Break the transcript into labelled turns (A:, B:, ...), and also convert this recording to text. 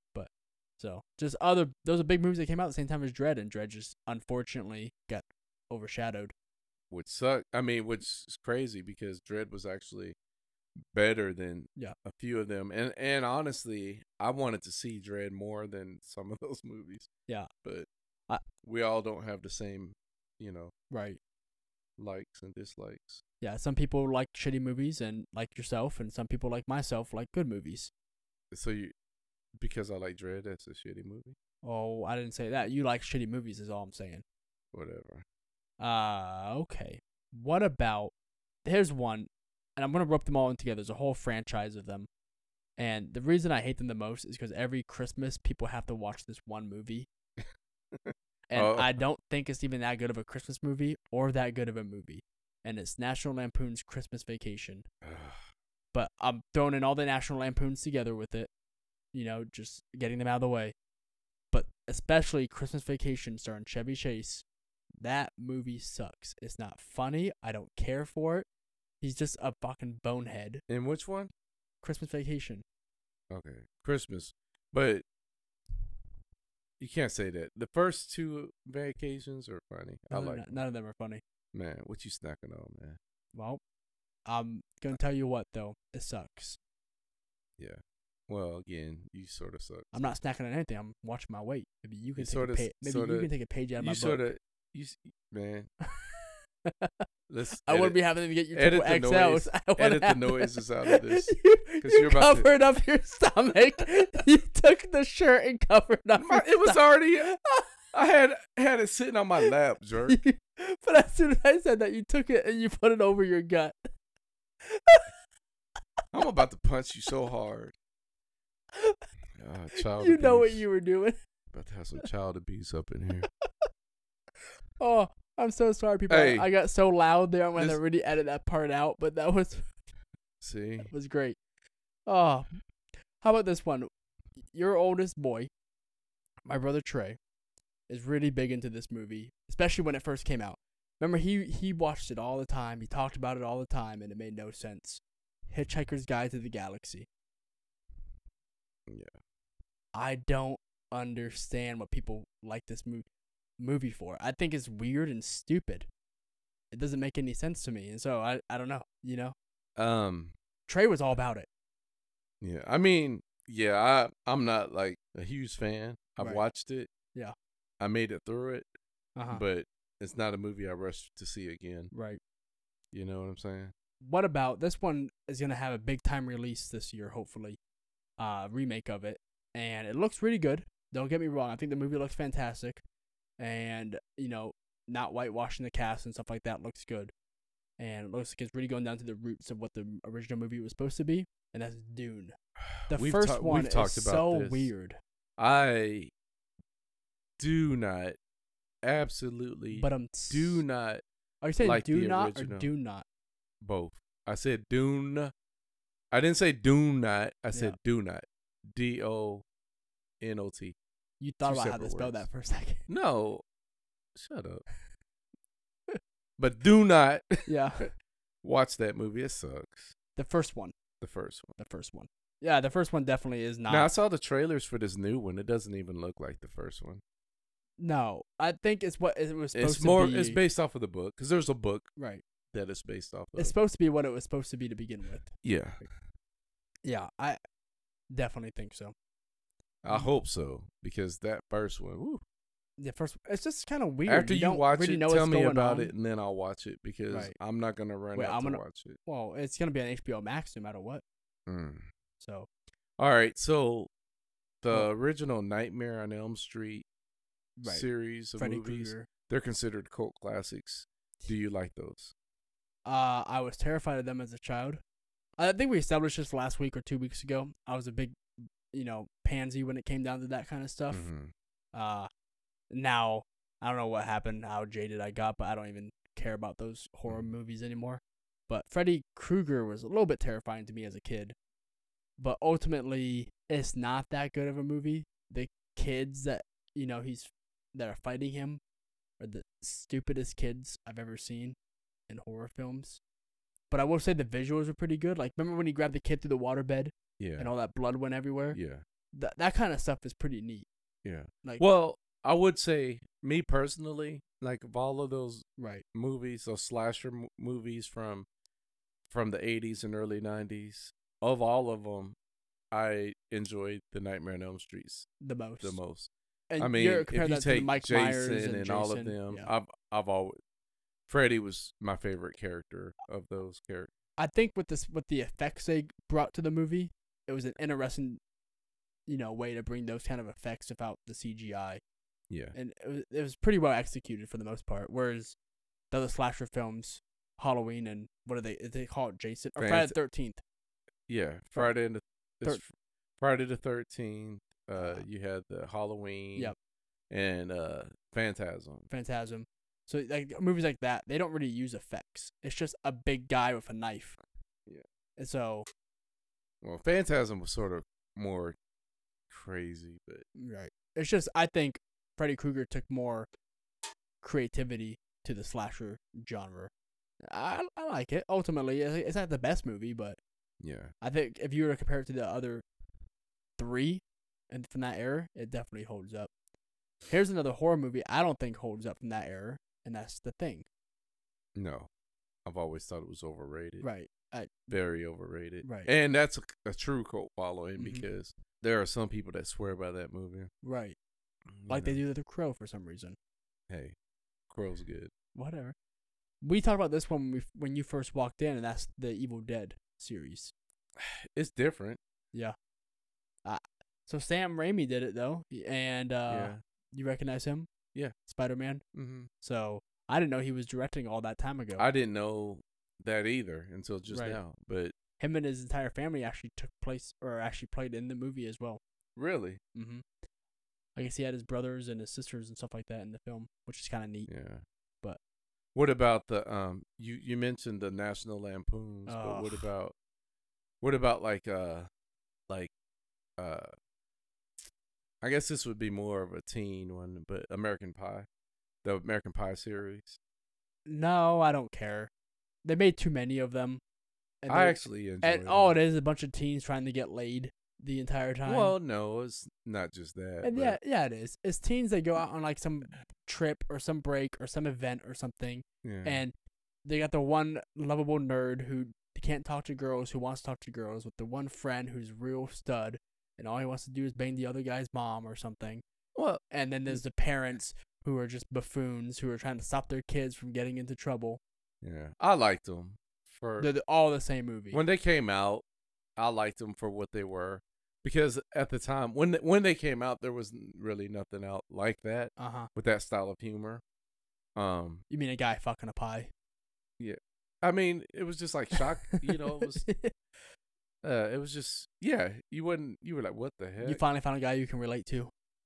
A: So just other those are big movies that came out at the same time as Dread, and Dread just unfortunately got overshadowed.
B: which sucked. I mean, which is crazy because Dread was actually better than
A: Yeah.
B: a few of them. And and honestly, I wanted to see Dread more than some of those movies.
A: Yeah.
B: but
A: I-
B: we all don't have the same, you know,
A: Right.
B: likes and dislikes.
A: Yeah. Some people like shitty movies and like yourself, and some people like myself like good movies.
B: So you, because I like Dread, that's a shitty movie.
A: Oh, I didn't say that. You like shitty movies is all I'm saying.
B: Whatever.
A: Uh okay. What about here's one, and I'm gonna rope them all in together. There's a whole franchise of them. And the reason I hate them the most is because every Christmas people have to watch this one movie. and
B: Oh.
A: I don't think it's even that good of a Christmas movie or that good of a movie. And it's National Lampoon's Christmas Vacation. But I'm throwing in all the National Lampoons together with it, you know, just getting them out of the way. But especially Christmas Vacation starring Chevy Chase. That movie sucks. It's not funny. I don't care for it. He's just a fucking bonehead.
B: and which one?
A: Christmas Vacation.
B: Okay, Christmas, but. You can't say that. The first two vacations are funny. I
A: None,
B: like
A: of, none of them are funny.
B: man. What you snacking on, man?
A: Well, I'm gonna tell you what though, it sucks.
B: Yeah. Well, again, you sort of suck.
A: I'm not snacking on anything. I'm watching my weight. Maybe you can take
B: sorta
A: a
B: s-
A: page. Maybe
B: sorta-
A: you can take a page out of my
B: you sort
A: book.
B: of you s- man. Let's.
A: I wouldn't
B: edit-
A: be having to get your
B: edit
A: triple
B: the
A: XLs.
B: noise-
A: I wouldn't
B: edit the
A: have-
B: noises out of this,
A: you
B: 'cause
A: you
B: you're about to-
A: covered up your stomach. you took the shirt and covered up.
B: My-
A: your
B: it was already. uh, I had had it sitting on my lap, jerk.
A: stomach. but as soon as I said that, you took it and you put it over your gut.
B: I'm about to punch you so hard. Ah, child
A: you know what
B: abuse.
A: you were doing.
B: about to have some child abuse up in here.
A: Oh, I'm so sorry, people.
B: Hey.
A: I got so loud there. I'm gonna
B: This-
A: really edit that part out, but that was
B: See,
A: that was great. Oh, how about this one? Your oldest boy, my brother Trey, is really big into this movie, especially when it first came out. Remember, he he watched it all the time. He talked about it all the time, and it made no sense. Hitchhiker's Guide to the Galaxy.
B: Yeah.
A: I don't understand what people like this movie movie for. I think it's weird and stupid. It doesn't make any sense to me, and so I I don't know. You know,
B: um,
A: Trey was all about it.
B: yeah. I mean, yeah. I I'm not like a huge fan. I've
A: Right.
B: watched it.
A: Yeah.
B: I made it through it,
A: Uh-huh.
B: but it's not a movie I rush to see again.
A: right.
B: You know what I'm saying?
A: what about this one is going to have a big time release this year hopefully uh remake of it and it looks really good don't get me wrong i think the movie looks fantastic and you know not whitewashing the cast and stuff like that looks good and it looks like it's really going down to the roots of what the original movie was supposed to be and that's dune the
B: We've
A: first
B: ta-
A: one
B: we've talked
A: is
B: about
A: so
B: this.
A: weird
B: I do not, absolutely,
A: but uh, i'm
B: do not
A: are you saying
B: like
A: do
B: the
A: not or
B: original.
A: do not
B: both. I said Dune. I didn't say do not. I said do not. D O N O T.
A: you thought
B: Two
A: about how to
B: separate
A: spell
B: words.
A: that for a second
B: No. Shut up. but do not
A: yeah
B: watch that movie. It sucks.
A: the first one
B: The first one.
A: the first one yeah the first one definitely is not
B: Now I saw the trailers for this new one. It doesn't even look like the first one.
A: No, I think it's what it was supposed
B: It's more.
A: to be.
B: It's based off of the book because there's a book
A: right.
B: that it's based off of.
A: It's supposed to be what it was supposed to be to begin with.
B: yeah,
A: Yeah, I definitely think so.
B: I hope so because that first one. Woo,
A: The first, it's just kind of weird.
B: after you,
A: don't
B: watch
A: really
B: it,
A: know
B: tell
A: what's
B: me
A: going
B: about
A: on.
B: it, and then I'll watch it because
A: Right.
B: I'm not gonna run
A: Wait,
B: out
A: I'm
B: to
A: gonna-
B: watch it.
A: Well, it's gonna be on HBO Max no matter what.
B: Mm.
A: So
B: All right, so the
A: Well-
B: original Nightmare on Elm Street
A: right,
B: series of
A: Freddy
B: movies,
A: Krueger.
B: they're considered cult classics. Do you like those?
A: Uh, I was terrified of them as a child. I think we established this last week or two weeks ago. I was a big, you know, pansy when it came down to that kind of stuff.
B: Mhm.
A: Uh, now I don't know what happened, how jaded I got, but I don't even care about those horror
B: Mm.
A: movies anymore. But Freddy Krueger was a little bit terrifying to me as a kid. But ultimately, it's not that good of a movie. The kids that you know he's that are fighting him are the stupidest kids I've ever seen in horror films. But I will say the visuals are pretty good. Like remember when he grabbed the kid through the waterbed
B: Yeah,
A: and all that blood went everywhere?
B: yeah,
A: That that kind of stuff is pretty neat.
B: yeah.
A: Like
B: Well, I would say me personally, like of all of those
A: right.
B: movies, those slasher m- movies from from the 80s and early 90s, of all of them, I enjoyed the Nightmare on Elm Streets
A: The most.
B: the most.
A: And
B: I mean,
A: you're
B: if
A: comparing
B: you
A: that to
B: take
A: Mike
B: Jason
A: Myers and,
B: and, all of
A: Jason,
B: them,
A: yeah.
B: I've I've always Freddy was my favorite character of those characters.
A: I think with this, with the effects they brought to the movie, it was an interesting, you know, way to bring those kind of effects without the CGI,
B: Yeah,
A: and it was, it was pretty well executed for the most part. Whereas the other slasher films, Halloween and what are they? They call it Jason or Friday
B: Fantas-
A: the Thirteenth.
B: yeah. Friday and the it's
A: Thir-
B: Fr- Friday the Thirteenth. Uh,
A: Uh,
B: you had the Halloween.
A: yep.
B: And uh, Phantasm.
A: Phantasm. So like movies like that, they don't really use effects. It's just a big guy with a knife.
B: Yeah.
A: And so
B: Well, Phantasm was sort of more crazy, but
A: Right. It's just I think Freddy Krueger took more creativity to the slasher genre. I I like it. Ultimately, it's it's not the best movie, but
B: yeah.
A: I think if you were to compare it to the other three, and from that era, it definitely holds up. Here's another horror movie I don't think holds up from that era, and that's The Thing.
B: No, I've always thought it was overrated.
A: Right. I,
B: Very overrated.
A: Right.
B: And that's a, a true cult following
A: Mhm.
B: because there are some people that swear by that movie.
A: right. Like they do The Crow for some reason.
B: Hey, Crow's good.
A: Whatever. We talked about this one when we when you first walked in, and that's the Evil Dead series.
B: It's different.
A: So Sam Raimi did it though, y- and uh, you recognize him?
B: Yeah.
A: Spider Man.
B: yeah. hmm
A: So I didn't know he was directing all that time ago.
B: I didn't know that either until just
A: Right.
B: now. But
A: Him and his entire family actually took place or actually played in the movie as well.
B: really,
A: Mm-hmm. I guess he had his brothers and his sisters and stuff like that in the film, which is kind of neat.
B: yeah.
A: But-
B: what about the um? You you mentioned the National Lampoons, but what
A: Ugh.
B: about what about like uh, like uh. I guess this would be more of a teen one, but American Pie, the American Pie series.
A: No, I don't care. They made too many of them. And
B: I
A: they're-
B: actually enjoy.
A: and all it is a bunch of teens trying to get laid the entire time.
B: Well, no, it's not just that.
A: And
B: but-
A: yeah, yeah, it is. It's teens that go out on like some trip or some break or some event or something,
B: yeah.
A: and they got the one lovable nerd who can't talk to girls, who wants to talk to girls, with the one friend who's real stud, and all he wants to do is bang the other guy's mom or something.
B: well,
A: And then there's the parents who are just buffoons who are trying to stop their kids from getting into trouble.
B: yeah, I liked them for
A: They're the, all the same movie.
B: when they came out. I liked them for what they were because at the time when th- when they came out, there was n- really nothing out like that
A: uh huh.
B: with that style of humor. Um,
A: You mean a guy fucking a pie?
B: I mean, it was just like shock. you know, it was uh, it was just yeah. You wouldn't. You were like, what the heck?
A: you finally found a guy you can relate to.